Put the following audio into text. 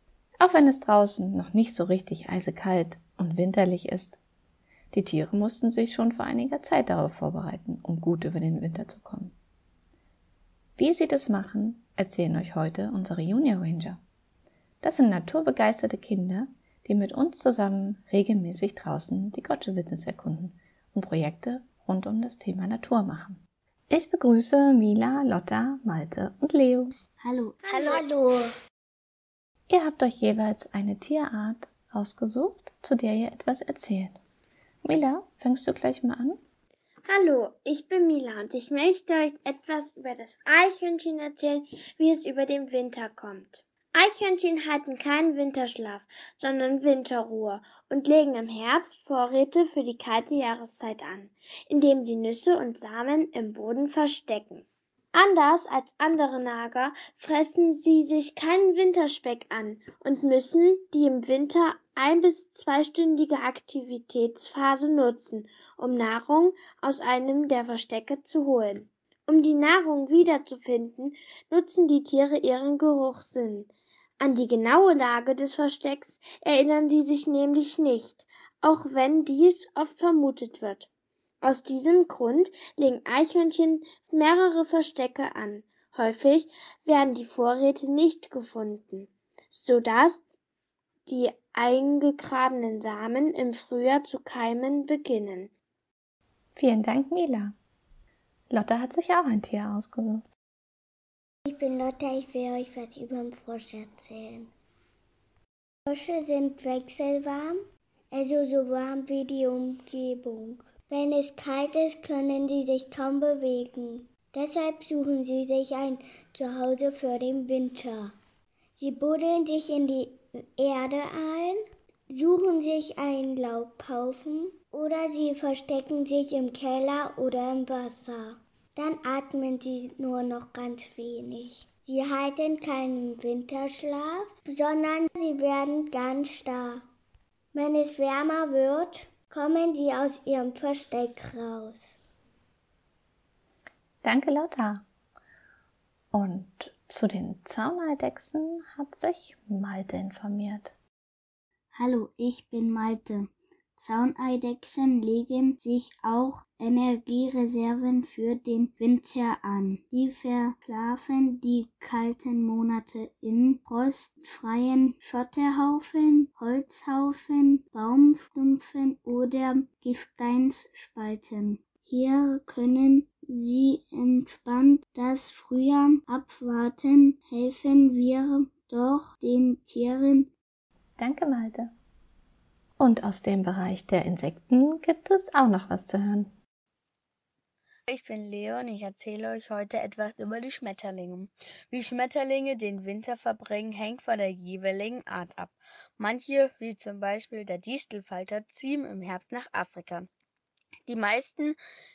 Auch wenn es draußen noch nicht so richtig eisekalt und winterlich ist, die Tiere mussten sich schon vor einiger Zeit darauf vorbereiten, um gut über den Winter zu kommen. Wie sie das machen, erzählen euch heute unsere Junior Ranger. Das sind naturbegeisterte Kinder, die mit uns zusammen regelmäßig draußen die Gotcha Witness erkunden und Projekte rund um das Thema Natur machen. Ich begrüße Mila, Lotta, Malte und Leo. Hallo. Hallo. Hallo. Ihr habt euch jeweils eine Tierart ausgesucht, zu der ihr etwas erzählt. Mila, fängst du gleich mal an? Hallo, ich bin Mila und ich möchte euch etwas über das Eichhörnchen erzählen, wie es über den Winter kommt. Eichhörnchen halten keinen Winterschlaf, sondern Winterruhe und legen im Herbst Vorräte für die kalte Jahreszeit an, indem sie Nüsse und Samen im Boden verstecken. Anders als andere Nager fressen sie sich keinen Winterspeck an und müssen die im Winter ein- bis zweistündige Aktivitätsphase nutzen, um Nahrung aus einem der Verstecke zu holen. Um die Nahrung wiederzufinden, nutzen die Tiere ihren Geruchssinn. An die genaue Lage des Verstecks erinnern sie sich nämlich nicht, auch wenn dies oft vermutet wird. Aus diesem Grund legen Eichhörnchen mehrere Verstecke an. Häufig werden die Vorräte nicht gefunden, so dass die eingegrabenen Samen im Frühjahr zu keimen beginnen. Vielen Dank, Mila. Lotte hat sich auch ein Tier ausgesucht. Bin Lotta, ich will euch was über den Frosch erzählen. Frösche sind wechselwarm, also so warm wie die Umgebung. Wenn es kalt ist, können sie sich kaum bewegen. Deshalb suchen sie sich ein Zuhause für den Winter. Sie buddeln sich in die Erde ein, suchen sich einen Laubhaufen oder sie verstecken sich im Keller oder im Wasser dann atmen sie nur noch ganz wenig. Sie halten keinen Winterschlaf, sondern sie werden ganz starr. Wenn es wärmer wird, kommen sie aus ihrem Versteck raus. Danke, Lotta. Und zu den Zauneidechsen hat sich Malte informiert. Hallo, ich bin Malte. Zauneidechsen legen sich auch Energiereserven für den Winter an. Sie verschlafen die kalten Monate in frostfreien Schotterhaufen, Holzhaufen, Baumstumpfen oder Gesteinsspalten. Hier können sie entspannt das Frühjahr abwarten, helfen wir doch den Tieren. Danke, Malte. Und aus dem Bereich der Insekten gibt es auch noch was zu hören. Ich bin Leo und ich erzähle euch heute etwas über die Schmetterlinge. Wie Schmetterlinge den Winter verbringen, hängt von der jeweiligen Art ab. Manche, wie zum Beispiel der Distelfalter, ziehen im Herbst nach Afrika. Die meisten